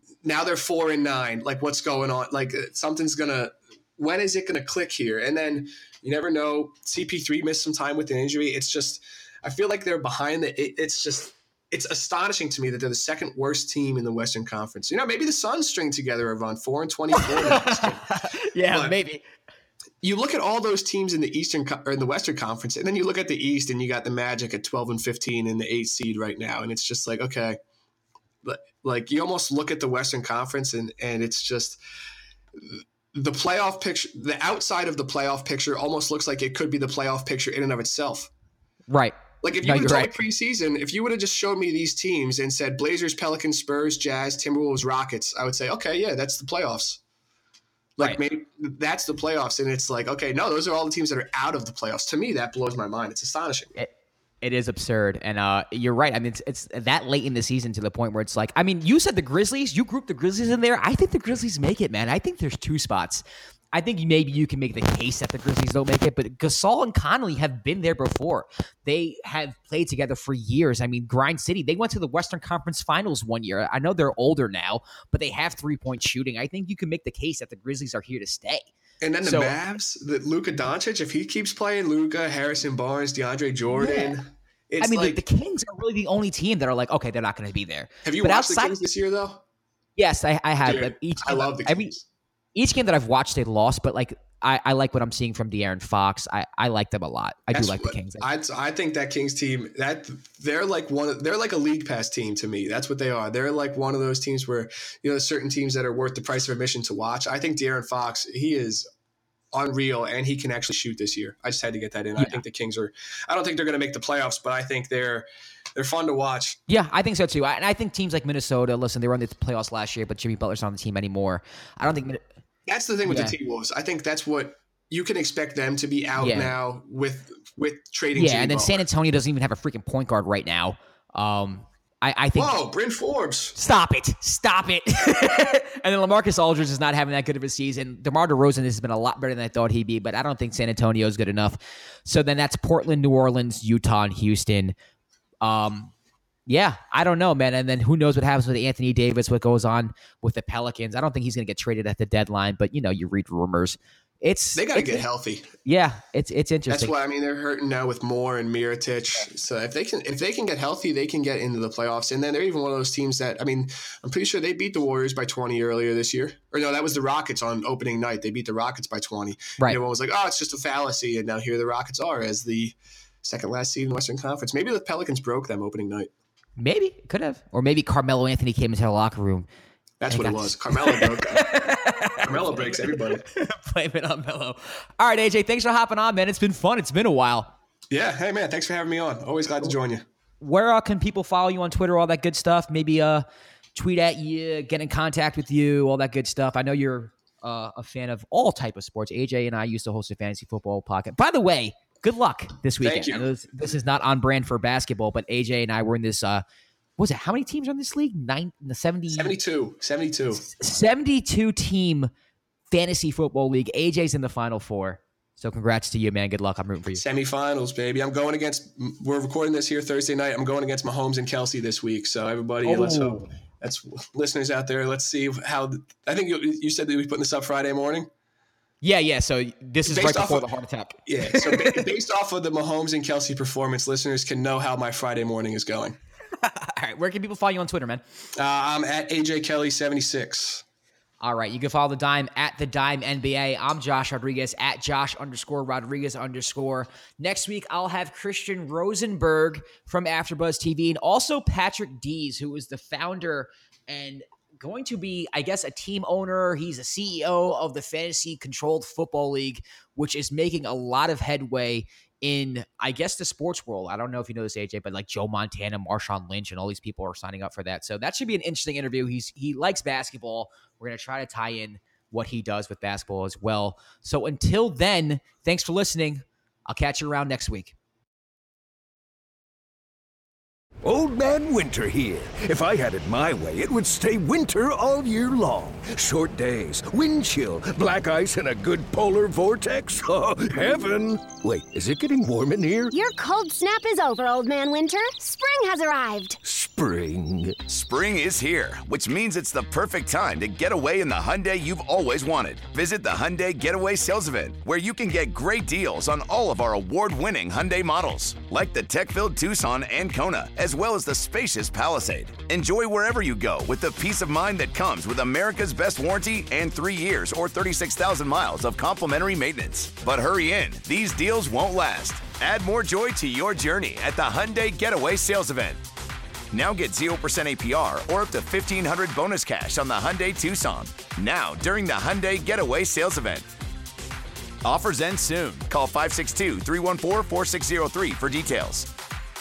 now they're four and nine. Like what's going on? Like uh, something's gonna. When is it gonna click here? And then you never know. CP3 missed some time with an injury. It's just. I feel like they're behind. The, it, it's just. It's astonishing to me that they're the second worst team in the Western Conference. You know, maybe the Suns string together around four and twenty-four. yeah, But- maybe. you look at all those teams in the Eastern or in the Western Conference, and then you look at the East, and you got the Magic at twelve and fifteen in the eight seed right now, and it's just like okay, but like you almost look at the Western Conference, and and it's just the playoff picture. The outside of the playoff picture almost looks like it could be the playoff picture in and of itself. Right. Like if you No, would have right. preseason, if you would have just showed me these teams and said Blazers, Pelicans, Spurs, Jazz, Timberwolves, Rockets, I would say, okay, yeah, that's the playoffs. Like Right. maybe that's the playoffs, and it's like, okay, no, those are all the teams that are out of the playoffs. To me, that blows my mind. It's astonishing. It is absurd, and uh, you're right. I mean, it's, it's that late in the season to the point where it's like, I mean, you said the Grizzlies, you grouped the Grizzlies in there. I think the Grizzlies make it, man. I think there's two spots. I think maybe you can make the case that the Grizzlies don't make it, but Gasol and Conley have been there before. They have played together for years. I mean, Grind City, they went to the Western Conference Finals one year. I know they're older now, but they have three point shooting. I think you can make the case that the Grizzlies are here to stay. And then the So- Mavs, the Luka Doncic, if he keeps playing, Luka, Harrison Barnes, DeAndre Jordan. It's I mean, like, the, the Kings are really the only team that are like, okay, they're not going to be there. have you but watched the outside- Kings this year though? Yes, I, I have. Dude, each I love the every Kings. Each game that I've watched, they lost, but like I, I like what I'm seeing from De'Aaron Fox. I, I like them a lot. I That's do like the Kings. I, I think that Kings team that they're like one they're like a league pass team to me. That's what they are. They're like one of those teams where you know certain teams that are worth the price of admission to watch. I think De'Aaron Fox he is unreal and he can actually shoot this year. I just had to get that in. I think the Kings are. I don't think they're going to make the playoffs, but I think they're they're fun to watch. yeah, I think so too. I, and I think teams like Minnesota. Listen, they were in the playoffs last year, but Jimmy Butler's not on the team anymore. I don't think. That's the thing with Yeah. the T Wolves. I think that's what you can expect them to be out Yeah. now with with trading. Yeah, Jimmy and then San Antonio doesn't even have a freaking point guard right now. Um, I, I think. Whoa, Bryn Forbes. Stop it! Stop it! and then LaMarcus Aldridge is not having that good of a season. DeMar DeRozan has been a lot better than I thought he'd be, but I don't think San Antonio is good enough. So then that's Portland, New Orleans, Utah, and Houston. Um, yeah, I don't know, man. And then who knows what happens with Anthony Davis? What goes on with the Pelicans? I don't think he's going to get traded at the deadline, but you know, you read rumors. It's They got to get healthy. Yeah, it's it's interesting. That's why I mean they're hurting now with Moore and Mirotic. So if they can if they can get healthy, they can get into the playoffs. And then they're even one of those teams that I mean, I'm pretty sure they beat the Warriors by 20 earlier this year. Or no, that was the Rockets on opening night. They beat the Rockets by 20. Right. And everyone was like, "Oh, it's just a fallacy." And now here the Rockets are as the second last seed in the Western Conference. Maybe the Pelicans broke them opening night. Maybe could have, or maybe Carmelo Anthony came into the locker room. That's what it was. Carmelo broke. Carmelo breaks everybody. Blame it on Melo. All right, AJ, thanks for hopping on, man. It's been fun. It's been a while. Yeah. Hey man, thanks for having me on. Always glad to join you. Where uh, can people follow you on Twitter? All that good stuff. Maybe uh, tweet at you, get in contact with you, all that good stuff. I know you're uh, a fan of all type of sports. AJ and I used to host a fantasy football podcast. By the way, good luck this weekend. you. This, this is not on brand for basketball, but AJ and I were in this. Uh, what was it? How many teams are in this league? Nine, 70, 72. 72. 72 team fantasy football league. AJ's in the final four. So congrats to you, man. Good luck. I'm rooting for you. Semifinals, baby. I'm going against. We're recording this here Thursday night. I'm going against Mahomes and Kelce this week. So everybody, let's Oh. hope. That's listeners out there. Let's see how. I think you, you said that we putting this up Friday morning. Yeah, yeah. So this is Based right off before of- the heart attack. Yeah. So based off of the Mahomes and Kelce performance, listeners can know how my Friday morning is going. All right, where can people follow you on Twitter, man? Uh, I'm at AJ Kelly 76. All right, you can follow the Dime at the Dime NBA. I'm Josh Rodriguez at Josh underscore Rodriguez underscore. Next week, I'll have Christian Rosenberg from AfterBuzz TV and also Patrick Dees, who is the founder and going to be, I guess, a team owner. He's a CEO of the Fantasy Controlled Football League, which is making a lot of headway in, I guess, the sports world. I don't know if you know this, AJ, but like Joe Montana, Marshawn Lynch, and all these people are signing up for that. So that should be an interesting interview. He's he likes basketball. We're gonna try to tie in what he does with basketball as well. So until then, thanks for listening. I'll catch you around next week. Old Man Winter here. If I had it my way, it would stay winter all year long. Short days, wind chill, black ice, and a good polar vortex. Oh, heaven! Wait, is it getting warm in here? Your cold snap is over, Old Man Winter. Spring has arrived. Spring. Spring is here, which means it's the perfect time to get away in the Hyundai you've always wanted. Visit the Hyundai Getaway Sales Event, where you can get great deals on all of our award-winning Hyundai models, like the tech-filled Tucson and Kona, as well as the spacious Palisade. Enjoy wherever you go with the peace of mind that comes with America's best warranty and three years or 36,000 miles of complimentary maintenance. But hurry in, these deals won't last. Add more joy to your journey at the Hyundai Getaway Sales Event. Now get 0% APR or up to 1500 bonus cash on the Hyundai Tucson. Now, during the Hyundai Getaway Sales Event. Offers end soon. Call 562 314 4603 for details.